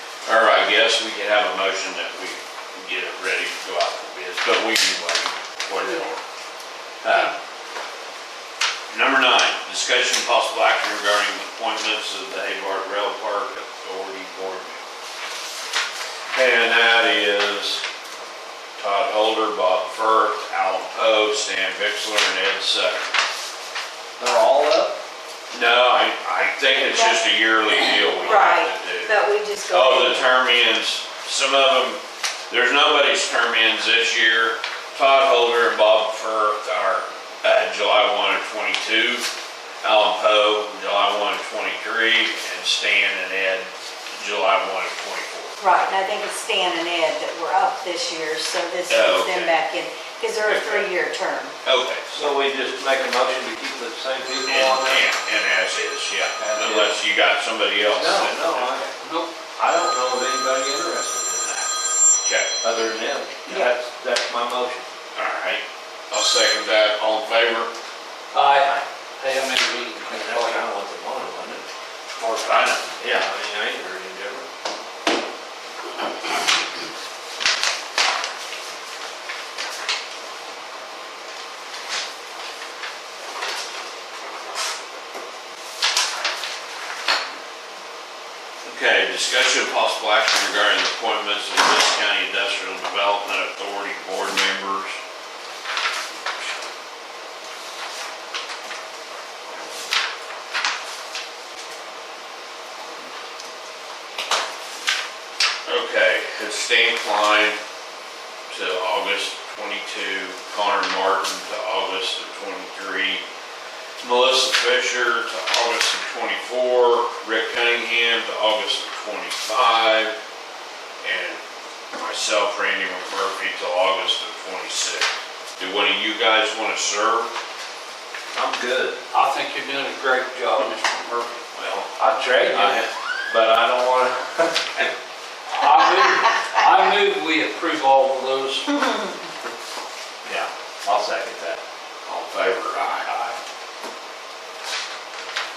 Or I guess we could have a motion that we get it ready to go out for bids, but we can wait, whatever. Uh, Number nine, discussion of possible action regarding appointments of the Hayward Rail Park Authority Board. member. And that is Todd Holder, Bob Firth, Alan Poe, Stan Bixler, and Ed Sutter. They're all up? No, I, I think it's just a yearly deal we have to do. Right, that we just go. Oh, the term ends, some of them, there's nobody's term ends this year. Todd Holder and Bob Firth are, uh, July one of twenty-two. Alan Poe, July one of twenty-three, and Stan and Ed, July one of twenty-four. Right, and I think it's Stan and Ed that were up this year, so this Oh, puts them okay. back in, because they're a three-year term. Okay. So we just make a motion to keep the same And, people on there? and, and as is, As yeah, is. unless you got somebody else. No, that- no, I, Nope. I don't know of anybody interested in that, Okay, other than them. Yeah. That's, that's my motion. all right. I'll second that, all in favor? Aye. Hey, I'm in a meeting. That's kind of what they wanted, wasn't it? Of course, I know. Yeah, I mean, I ain't heard any different. Okay, discussion of possible action regarding the appointments of this county industrial development authority board members. Okay, it's Stan Klein to August twenty-two, Connor Martin to August of twenty-three, Melissa Fisher to August of twenty-four, Rick Cunningham to August of twenty-five, and myself, Randy McMurphy, to August of twenty-six. Do one of you guys wanna serve? I'm good. I think you're doing a great job, Mr. Murphy. Well, I'd trade I you, but I don't want to. I move, I move we approve all of those. Yeah, I'll second that.